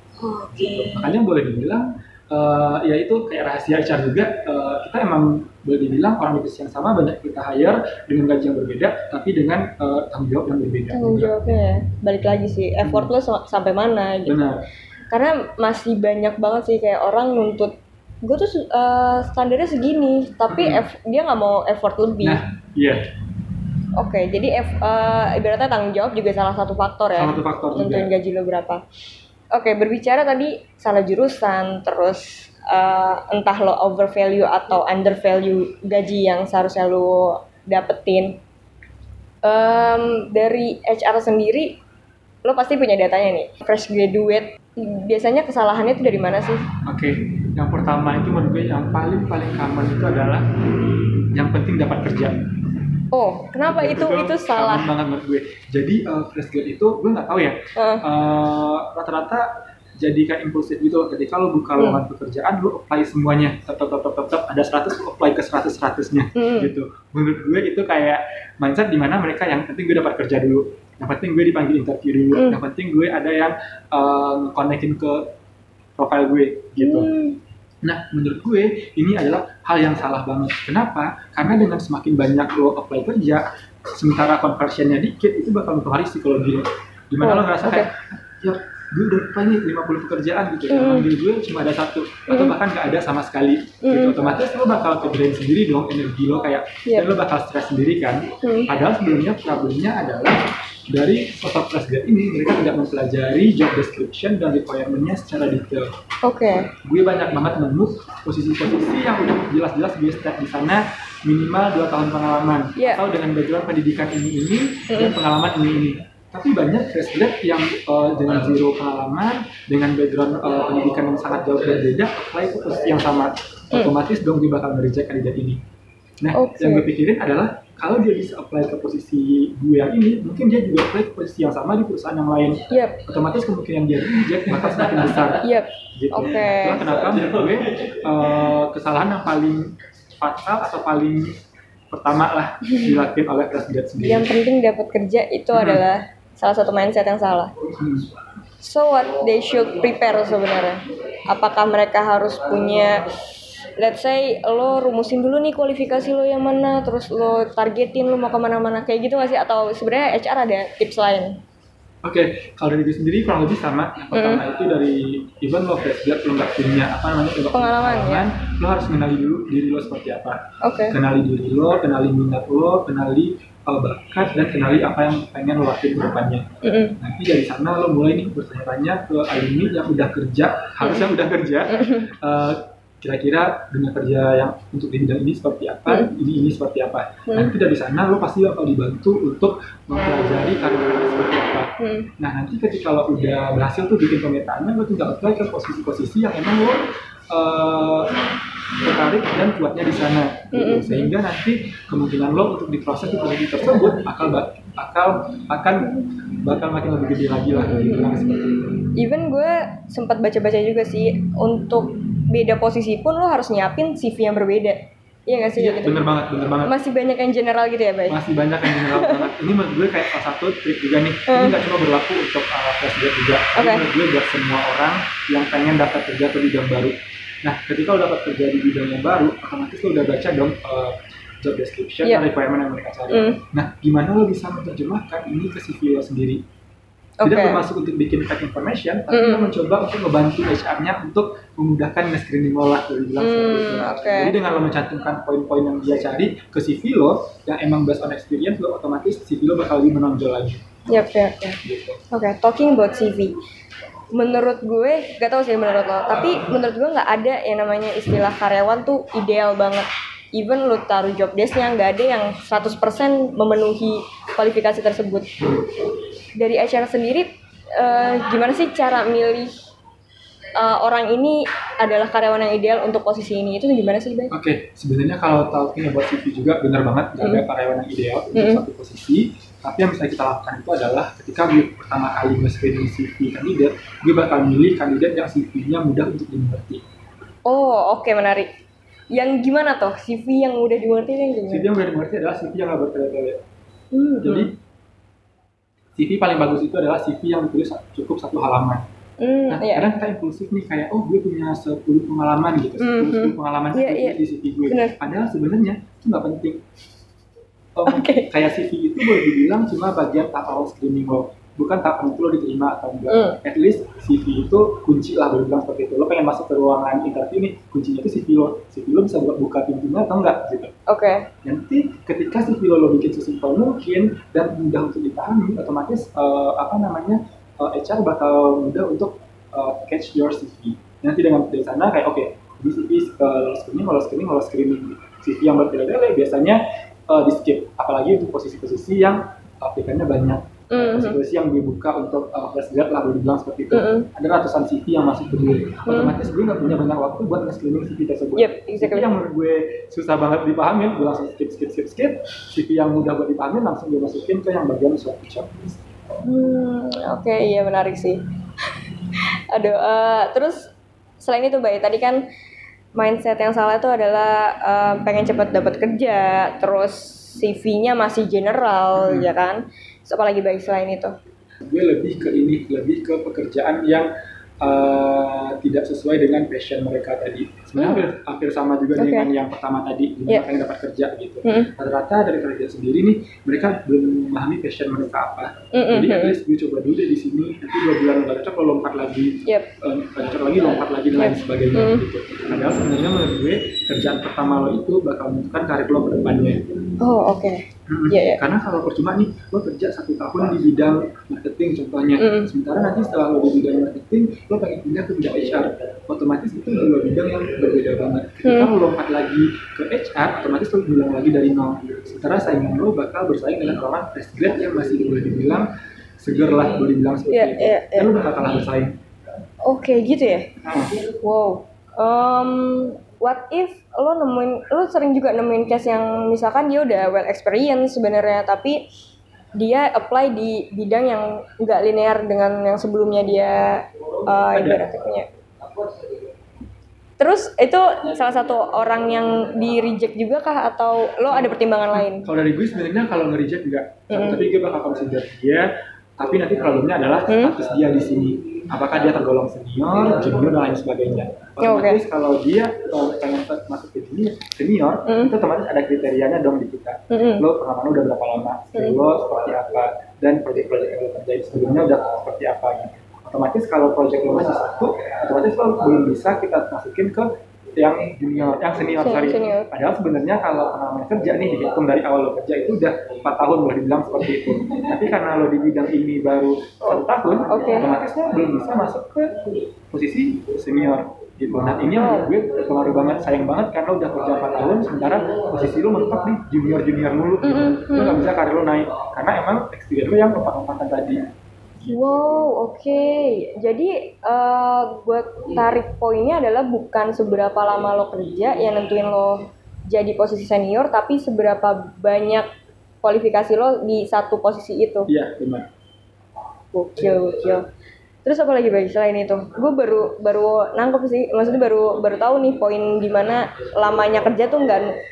Oke. Makanya boleh dibilang, eh, ya itu kayak rahasia HR juga, eh, kita emang boleh dibilang orang divisi yang sama banyak kita hire dengan gaji yang berbeda, tapi dengan eh, tanggung jawab yang berbeda. Tanggung jawabnya ya. Balik lagi sih, effort lo sa- sampai mana gitu. Benar. Karena masih banyak banget sih kayak orang nuntut gue tuh uh, standarnya segini, tapi Hmm. eff- dia nggak mau effort lebih. Nah, iya, Oke, jadi eff- uh, ibaratnya tanggung jawab juga salah satu faktor ya. salah satu faktor juga. Tentuin gaji lo berapa. Oke, berbicara tadi salah jurusan, terus uh, entah lo overvalue atau undervalue gaji yang seharusnya lo dapetin. Em, dari HR sendiri, lo pasti punya datanya nih. Fresh graduate, biasanya kesalahannya itu dari mana sih? Oke, yang pertama itu menurut gue yang paling paling common itu adalah yang penting dapat kerja. Oh, kenapa itu itu salah? common banget menurut gue. Jadi eh, fresh grad itu gue nggak tahu ya. Eh, eh, rata-rata jadi kayak impulsif gitu. Ketika lo buka Hmm. lowongan pekerjaan, lo apply semuanya. Tep, tep, tep, tep, tep, ada 100, lo apply ke 100 100-nya Hmm. gitu. Menurut gue itu kayak mindset di mana mereka yang penting gue dapat kerja dulu. Yang penting gue dipanggil interview dulu. Hmm. Yang penting gue ada yang eh, nge-connectin ke profile gue gitu. hmm, Nah, menurut gue ini adalah hal yang salah banget. Kenapa? Karena dengan semakin banyak lo apply kerja, sementara conversionnya dikit, itu bakal mempengaruhi psikologi lo. Di mana Oh, lo ngerasa oke. kayak, ya gue udah apply nih 50 pekerjaan gitu, yang Hmm. manggil gue cuma ada satu, atau Hmm. bahkan nggak ada sama sekali. Gitu. Hmm. Otomatis lo bakal kegedean sendiri dong energi lo kayak, Iya. dan lo bakal stres sendiri kan. Hmm. Padahal sebelumnya problemnya adalah dari fresh grad ini mereka tidak mempelajari job description dan requirement-nya secara detail Oke. gue banyak banget nemu posisi-posisi yang udah jelas-jelas gue start di sana minimal dua tahun pengalaman Iya. atau dengan background pendidikan ini ini dan Mm. pengalaman ini ini tapi banyak fresh grad yang uh, dengan zero pengalaman dengan background uh, pendidikan yang sangat jauh berbeda apply ke posisi yang sama Mm. otomatis dong gue bakal nge-reject kandidat ini nah Oke. yang gue pikirin adalah kalau dia bisa apply ke posisi gue yang ini mungkin dia juga apply ke posisi yang sama di perusahaan yang lain Yep. otomatis kemungkinan dia di reject bakal semakin besar Yep. gitu. Oke. Itulah kenapa menurut gue eh, kesalahan yang paling fatal atau paling pertama lah dilakukan oleh grad sendiri. Yang penting dapat kerja itu Hmm. adalah salah satu mindset yang salah. Hmm. So what they should prepare sebenarnya? Apakah mereka harus punya let's say lo rumusin dulu nih kualifikasi lo yang mana, terus lo targetin lo mau ke mana-mana kayak gitu nggak sih? Atau sebenarnya HR ada tips lain? Oke, kalau dari gue sendiri kurang lebih sama. Yang pertama itu dari even lo fresh grad lo nggak punya apa namanya lo punya Pengalaman, ya? lo harus mengenali dulu diri lo seperti apa. Oke. Kenali diri lo, kenali minat lo, kenali uh, bakat dan kenali apa yang pengen lo lakuin ke depannya. Mm-mm. Nanti dari sana lo mulai nih bertanya-tanya ke alumni yang udah kerja, harusnya udah kerja. eh, kira-kira dunia kerja yang untuk di bidang ini seperti apa, ini ini seperti apa. Hmm. Nanti dari sana lo pasti bakal dibantu untuk mempelajari karir seperti apa. Hmm. Nah nanti ketika lo udah berhasil tuh bikin pemetaannya, lo tinggal apply ke posisi-posisi yang emang lo eh, tertarik dan kuatnya di sana. gitu. Mm-mm. Sehingga nanti kemungkinan lo untuk diproses di posisi tersebut bakal ba- bakal akan bakal makin lebih gede lagi lah. Gitu, lah, seperti itu. Even gue sempat baca-baca juga sih untuk beda posisi pun lo harus nyiapin CV yang berbeda. Iya nggak sih? Iya, gitu? bener banget, bener banget. Masih banyak yang general gitu ya, Bay? Masih banyak yang general banget. Ini menurut gue kayak salah satu trik juga nih. Ini Hmm. nggak cuma berlaku untuk uh, fresh grad juga. Ini Oke. menurut gue buat semua orang yang pengen dapat kerja ke bidang baru. Nah, ketika lo dapat kerja di bidang yang baru, otomatis lo udah baca dong uh, job description dan requirement yang mereka cari. Hmm. Nah, gimana lo bisa menerjemahkan ini ke CV lo sendiri? Tidak Oke. bermaksud untuk bikin fake information, tapi Mm. lo mencoba untuk membantu HR-nya untuk memudahkan nge-screening lo lah, boleh bilang Hmm, itu. oke. Jadi dengan lo mencantumkan poin-poin yang dia cari ke CV lo, yang emang based on experience, lo otomatis CV lo bakal lebih menonjol lagi. Yap, yap, yap. Gitu. Oke, talking about CV. Menurut gue, gak tau sih menurut lo, tapi menurut gue nggak ada yang namanya istilah karyawan tuh ideal banget. Even lo taruh job desk-nya, nggak ada yang 100% memenuhi kualifikasi tersebut. Dari HR sendiri, eh, gimana sih cara milih eh, orang ini adalah karyawan yang ideal untuk posisi ini? Itu gimana sih, Bay? Oke, sebenarnya kalau talking about CV juga benar banget nggak ada karyawan yang ideal untuk Hmm. satu posisi. Tapi yang bisa kita lakukan itu adalah ketika gue pertama kali nge-screening CV kandidat, gue bakal milih kandidat yang CV-nya mudah untuk dimengerti. Oh, oke menarik. Yang gimana toh? CV yang udah dimengerti yang gimana? CV yang udah dimengerti adalah CV yang nggak bertele-tele. Hmm, Jadi CV paling bagus itu adalah CV yang ditulis cukup satu halaman. hmm, Nah, iya. kadang kita impulsif nih kayak oh gue punya 10 pengalaman gitu, 10, Mhm. pengalaman Iya, itu iya. di CV gue. Benar. Padahal sebenarnya itu nggak penting. Om, Oke. Kayak CV itu boleh dibilang cuma bagian tahap awal screening lo, bukan tahap penentu lo diterima atau enggak. Hmm. At least CV itu kunci lah boleh bilang seperti itu. Lo pengen masuk ke ruangan interview nih, kuncinya itu CV lo. CV lo bisa buat buka pintunya atau enggak gitu. Oke. Nanti ketika CV lo, lo bikin sesimpel mungkin dan mudah untuk dipahami, otomatis eh, apa namanya eh, HR bakal mudah untuk eh, catch your CV. Nanti dengan dari sana kayak oke, di CV lolos screening, lolos screening, lolos screening. CV yang bertele-tele biasanya eh, di skip, apalagi untuk posisi-posisi yang aplikannya banyak. Posisi-posisi yang dibuka untuk eh, fresh grad lah boleh dibilang seperti itu. Mhm. Ada ratusan CV yang masuk ke gue. Otomatis gue nggak punya banyak waktu buat nge-screening CV tersebut. Yep, CV exactly. yang menurut gue susah banget dipahamin, gue langsung skip, skip, skip, skip. CV yang mudah buat dipahamin langsung gue masukin ke yang bagian short checklist. Hmm, oke iya menarik sih. Aduh, eh, terus selain itu Bay, tadi kan mindset yang salah itu adalah eh, pengen cepat dapat kerja, terus CV-nya masih general, Hmm. ya kan? Apalagi baik selain itu? Gue lebih ke ini, lebih ke pekerjaan yang uh, tidak sesuai dengan passion mereka tadi. Sebenarnya hampir, hampir sama juga Hmm. Oke. dengan yang pertama tadi, gimana Iya. pengen dapat kerja gitu. Hmm. Rata-rata dari kerja sendiri nih, mereka belum memahami passion mereka apa. Mm-mm. Jadi at least gue coba dulu deh di sini, nanti dua bulan nggak cocok lo lompat lagi. Yep. um, lanjut lagi lompat lagi dan lain Yep. sebagainya Hmm. gitu. Padahal sebenarnya menurut gue kerjaan pertama lo itu bakal menentukan karir lo ke depannya. Oh oke. Hmm. Iya, iya. Karena kalau percuma nih lo kerja satu tahun di bidang marketing contohnya, Hmm. sementara nanti setelah lo di bidang marketing lo pengen pindah ke bidang HR, otomatis itu dua bidang yang berbeda banget. Ketika Hmm. lo lompat lagi ke HR, otomatis lo bilang lagi dari nol. Sementara saingan lo bakal bersaing dengan orang fresh grad yang masih boleh dibilang seger lah boleh dibilang seperti Iya, itu. iya, iya. Dan lo bakal kalah bersaing. Oke gitu ya. Nah, Wow. Um, what if lo nemuin, lo sering juga nemuin case yang misalkan dia udah well experience sebenarnya, tapi dia apply di bidang yang nggak linear dengan yang sebelumnya dia uh, ibaratnya. Terus itu salah satu orang yang di reject juga kah atau lo ada pertimbangan lain? Kalau dari gue sebenarnya kalau nge-reject enggak, Mm. tapi gue bakal consider dia. Tapi nanti problemnya adalah status dia di sini. Apakah dia tergolong senior, junior dan lain sebagainya. Oh, Otomatis kalau dia kalau pengen masuk ke sini senior, Mm. itu otomatis ada kriterianya dong di kita. Mm-mm. Lo pengalaman udah berapa lama, skill Mm. lo seperti apa, dan proyek-proyek yang lo kerjain sebelumnya udah seperti apa gitu. Otomatis kalau proyek lo masih satu, otomatis lo belum bisa kita masukin ke yang junior, yang senior, Sen- sorry. senior. Padahal sebenarnya kalau pengalaman kerja nih dihitung dari awal lo kerja itu udah 4 tahun boleh dibilang seperti itu. Tapi karena lo di bidang ini baru satu tahun, otomatis lo belum bisa masuk ke posisi senior gitu. Nah ini yang gue berpengaruh banget, sayang banget karena udah kerja 4 tahun, sementara posisi lo mentok di junior junior mulu. Gitu. Mm-mm, Lo nggak bisa karir lo naik karena emang experience lo yang lompat-lompatan tadi. Wow, oke. Jadi eh buat tarik poinnya adalah bukan seberapa lama lo kerja yang nentuin lo jadi posisi senior, tapi seberapa banyak kualifikasi lo di satu posisi itu. Iya benar. Gokil, gokil. Terus apa lagi bagi selain itu? Gue baru baru nangkep sih, maksudnya baru baru tahu nih poin di mana lamanya kerja tuh nggak